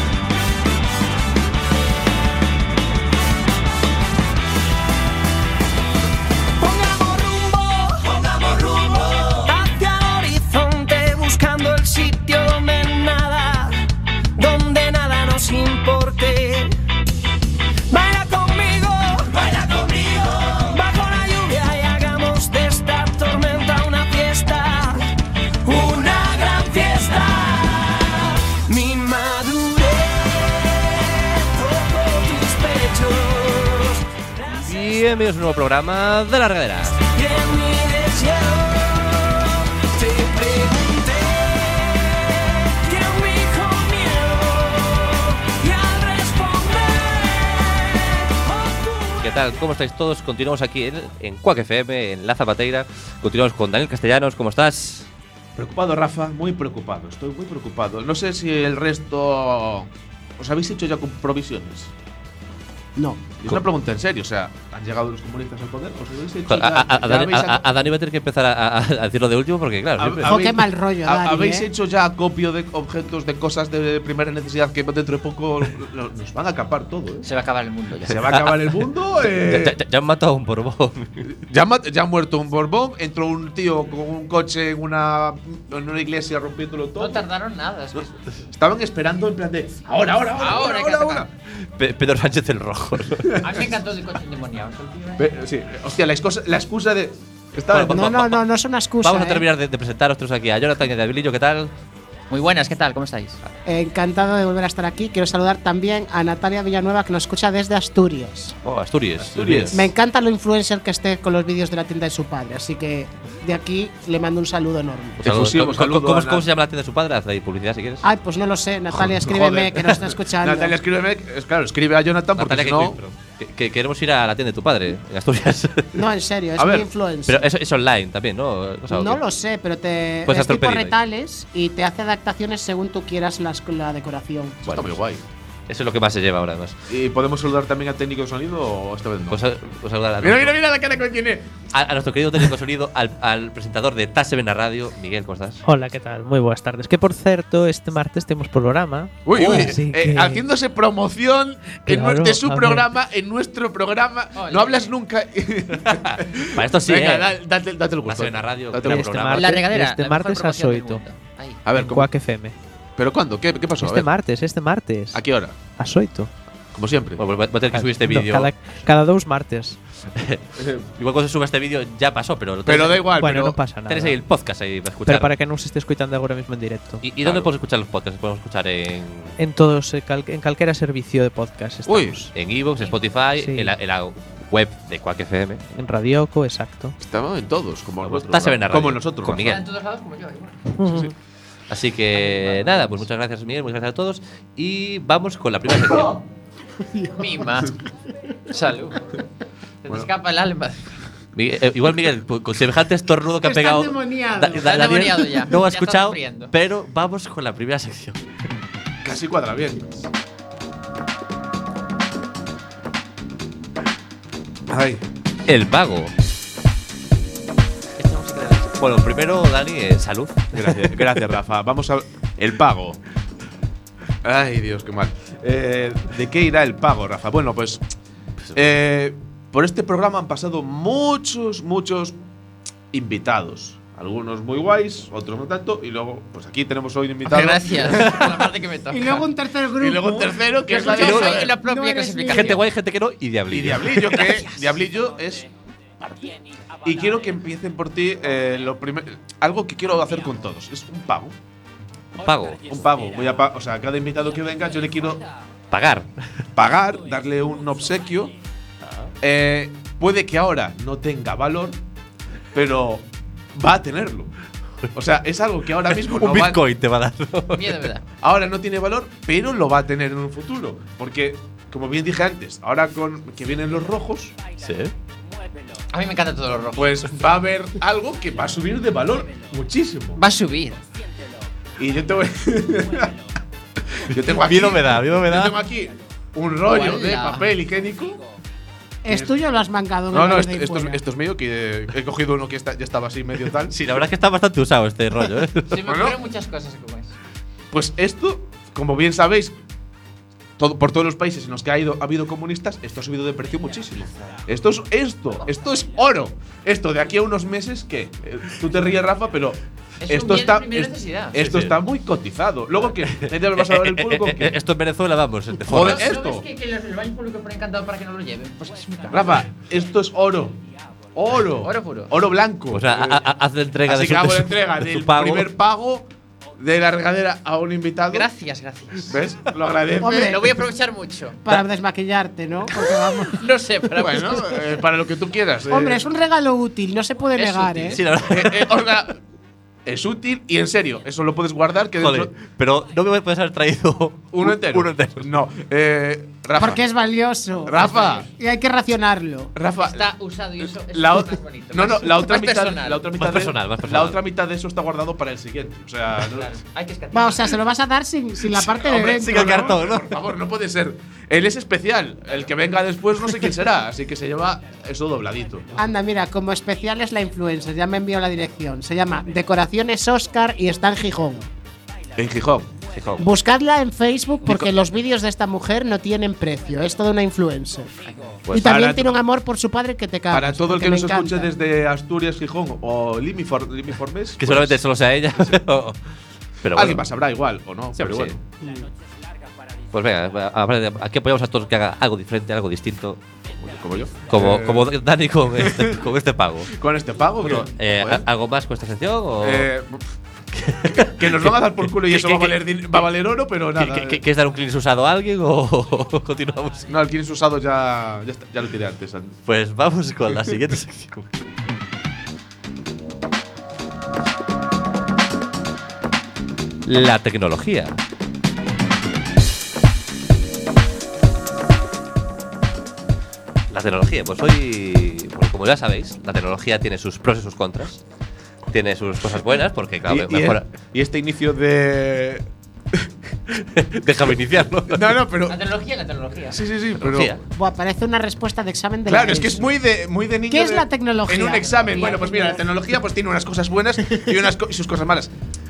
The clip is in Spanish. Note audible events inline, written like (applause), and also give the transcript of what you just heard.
Pongamos rumbo, pongamos rumbo hacia el horizonte buscando el sitio donde nada, donde nada nos importe. Baila conmigo, baila conmigo bajo la lluvia y hagamos de esta tormenta una fiesta, una gran fiesta. Mi madurez tocó tus pechos. Bienvenidos a un nuevo programa de la regadera. Y en mi deseo te pregunté que me dijo miedo y al responder ¿Qué tal? ¿Cómo estáis todos? Continuamos aquí en, en Quack FM, en La Zapateira. Continuamos con Daniel Castellanos. ¿Cómo estás? Preocupado, Rafa, muy preocupado. Estoy muy preocupado. No sé si el resto. ¿Os habéis hecho ya con provisiones? No. Es una pregunta en serio, o sea, ¿han llegado los comunistas al poder? ¿Os habéis hecho A, ya- a- a- ya a Dani, habéis a- ac- a- a Dani va a tener que empezar a, a- a decir lo de último porque, claro, Hab- siempre- hab- Jo, qué mal rollo, ha- Dani, ¿Habéis eh. hecho ya acopio de objetos, de cosas de primera necesidad que dentro de poco lo- nos van a acampar todo? ¿eh? Se va a acabar el mundo ya. Se va a acabar (laughs) el mundo. eh, ya, ya- ya han matado a un borbón. (laughs) ya, ma- ya ha muerto un Borbón, entró un tío con un coche en una, en una iglesia rompiéndolo todo. No tardaron nada. es que- Estaban esperando en plan de ahora, ahora, ahora, Ahora ahora, hay que ahora, atacar. ahora". Pe- Pedro Sánchez el Rojo. ¿no? A mí me encantó el coche endemoniado. es el tío, ¿eh? Pe- sí, hostia, la excusa, la excusa de estaba Bueno, pues No, no, no, no es una (laughs) excusa. Vamos a eh. terminar de, de presentar a nosotros aquí a Jonathan y a Davilillo. ¿Qué tal? Muy buenas, ¿qué tal? ¿Cómo estáis? Encantado de volver a estar aquí. Quiero saludar también a Natalia Villanueva que nos escucha desde Asturias. Oh, Asturias. Asturias. Me encanta lo influencer que esté con los vídeos de la tienda de su padre, así que de aquí le mando un saludo enorme. Un saludo. Efusivo, ¿Cómo- saludo, cómo- ¿Cómo, Ana. cómo se llama la tienda de su padre? Haz ahí publicidad si quieres. Ay, pues no lo sé, Natalia, escríbeme Joder. que nos (laughs) está escuchando. Natalia, escríbeme. es- Claro, escribe a Jonathan porque Natalia, si que- no. que, que queremos ir a la tienda de tu padre en Asturias. (laughs) No, en serio, es A mi ver, influencer. Pero eso es online también, ¿no? O sea, no que- lo sé, pero te Puedes es hacer tipo pedido ahí. retales y te hace adaptaciones según tú quieras las- la decoración. Está muy guay. Eso es lo que más se lleva ahora, además. ¿Y podemos saludar también al técnico de sonido o esta vez no? Pues, a- pues ahora a, mira, mira, mira la cara que tiene. a- a nuestro querido técnico de sonido, al, al presentador de TASEBEN la Radio, Miguel, ¿cómo estás? Hola, ¿qué tal? Muy buenas tardes. Que por cierto, este martes tenemos programa. Uy, uy, Así eh, que- haciéndose promoción en Claro, nue- de su a ver. programa, en nuestro programa. No hablas nunca. (laughs) Para esto sí, Venga, eh. da- date, date el gusto. TASEBEN la Radio, Date gran el Este programa. mar- La regadera. Este la mejor martes a promoción del oito. mundo. Ahí. A ver, en ¿cómo- Quack FM. ¿pero cuándo? ¿Qué, qué pasó? A Este ver, martes, este martes. ¿A qué hora? A soito. Como siempre. Bueno, pues voy a tener que subir este vídeo. Cada, cada dos martes. Igual cuando se suba este vídeo ya pasó, pero lo Pero da tenéis- igual. bueno, pero no pasa nada. tenéis ahí el podcast ahí para escuchar. Pero para que non se este escoitando agora mesmo en directo. ¿Y, y dónde podemos escuchar los podcasts? Podemos escuchar en En todos, eh, cal- en calquera servicio de podcast Uy. estamos. en Evox, en Spotify, Sí. en, la, en la web de Quack FM. En Radioco, exacto. Estamos en todos, como, Nos nosotros, gusta Seven ¿no? Radio. como nosotros. Con ¿no? Está Miguel. en todos lados como yo. ahí, bueno. Así que nada, pues muchas gracias Miguel, muchas gracias a todos y vamos con la primera sección. Mima. (laughs) Salud. Se te escapa el alma. Miguel- eh, igual Miguel, pues, con semejante estornudo que ha Está pegado. endemoniado. Está Daniel endemoniado ya. (laughs) No Ya ha está escuchado, sufriendo. pero vamos con la primera sección. Casi cuadra bien. Ay. El pago. Bueno, primero Dani, eh, salud. Gracias, gracias, Rafa. Vamos a. El pago. Ay, Dios, qué mal. Eh, ¿De qué irá el pago, Rafa? Bueno, pues. eh, por este programa han pasado muchos, muchos invitados. Algunos muy guays, otros no tanto. Y luego, pues aquí tenemos hoy un invitado. Gracias. por la parte que me (laughs) toca. Y luego un tercer grupo. Y luego un tercero, que es la de Yo soy la No propia eres clasificación. Gente guay, gente que no y Y diablillo. Diablillo, que Diablillo es. Y quiero que empiecen por ti eh, lo primer- algo que quiero hacer con todos. Es un pago. Pago. Un pago. Voy a pa- o sea, a cada invitado que venga, yo le quiero Pagar. pagar, darle un obsequio. Eh, puede que ahora no tenga valor, pero va a tenerlo. O sea, es algo que ahora mismo (laughs) no Un va- Bitcoin te va a dar. Miedo, ¿verdad? ahora no tiene valor, pero lo va a tener en un futuro. Porque, como bien dije antes, ahora con que vienen los rojos, Sí. A mí me encanta todo lo rojo. pues va a haber algo que va a subir de valor muchísimo. Va a subir. Y yo tengo. (laughs) yo tengo aquí. Miedo me da, miedo me Yo da. tengo aquí un rollo de Hola. papel higiénico. ¿Es tuyo o lo has mangado? en No, el no, bar esto, de ahí esto es, fuera? esto es mío, que he cogido uno que está- ya estaba así medio tal. Sí, la verdad es que está bastante usado este (laughs) rollo, ¿eh? Se me Bueno. ocurren muchas cosas como es. Pues esto, como bien sabéis, todo- por todos los países en los que ha, ido, ha habido comunistas, esto ha subido de precio muchísimo. Esto es esto, esto es oro. Esto de aquí a unos meses que tú te ríes, Rafa, pero Es un esto bien de está primera es- necesidad. esto Sí, sí. está muy cotizado. Luego que te vas a dar el culo con Eh, eh, eh, (laughs) que Esto en Venezuela, vamos. te Joder, forras. eh. ¿No esto. ves que, que los del baño público ponen encantado para que no lo lleven? Pues es muy caro. Rafa, esto es oro. Oro. Oro puro. Oro blanco. O sea, Eh, ha- ha- haz la entrega así de su, que hago de la su- entrega de su del pago. primer pago de la regadera a un invitado. Gracias, gracias. ¿Ves? Lo agradezco. Hombre, Lo voy a aprovechar mucho. Para desmaquillarte, ¿no? Porque (laughs) vamos. No sé, para Bueno, eh, para lo que tú quieras. eh. Hombre, es un regalo útil, no se puede Es negar, útil, ¿eh? Sí, la verdad. Eh, eh, o sea, es útil y en serio, eso lo puedes guardar que Joder, dentro pero no me puedes haber traído (laughs) uno entero. Uno entero. No, eh, Rafa. Porque es valioso. Rafa. Y hay que racionarlo. Rafa. Está usado y eso es la más otra- bonito. no, no, la otra Más mitad, personal. la otra mitad, Más de- personal, más la personal. otra mitad de eso está guardado para el siguiente. O sea, no- Claro, Hay que escatimar. Va, o sea, se lo vas a dar sin, sin la parte de Hombre, dentro. sigue el ¿no? cartón, ¿no? Por favor, no puede ser. Él es especial. El que venga después no sé quién será, así que se lleva eso dobladito. Anda, mira, como especial es la influencer, ya me envió la dirección. Se llama Decoraciones Oscar y está en Gijón. En Gijón. Buscadla en Facebook porque los vídeos de esta mujer no tienen precio. Es toda una influencer. Pues y también para- tiene un amor por su padre que te cae. Para todo el que nos escuche desde Asturias, Gijón o Limifor- Limiformes, Que pues, solamente solo sea ella. (laughs) pero bueno. alguien más sabrá igual o no. Siempre pero bueno. sí. Pues venga, aparte, aquí apoyamos a todos que haga algo diferente, algo distinto. Como yo. Como, Eh, como Dani con este, con este pago. (laughs) Con este pago, bro. Eh, Joder. ¿a- ¿Algo más con esta sección? O (laughs) Eh, que- que nos van a dar por culo y que- eso que- va a valer, din- va a valer oro, pero ¿Qui- Pues nada. eh. qui- qui- ¿Quieres dar un clean usado a alguien o (laughs) continuamos? No, alquileres usados ya, ya, está- ya lo tiré antes. Pues vamos con la siguiente sección. La tecnología. La tecnología, pues hoy, pues como ya sabéis, la tecnología tiene sus pros y sus contras. Tiene sus cosas buenas porque, claro, y, y- mejora. y este inicio de. (laughs) Déjame iniciarlo. No, no, (laughs) pero. La tecnología, la tecnología. Sí, sí, sí, pero. Tecnología. Buah, parece una respuesta de examen de la Claro, es que es ESO. muy de, muy de niño. ¿Qué es de- la tecnología? En un examen. La Bueno, pues mira, la tecnología. tecnología pues tiene unas cosas buenas y, unas co- y sus cosas malas.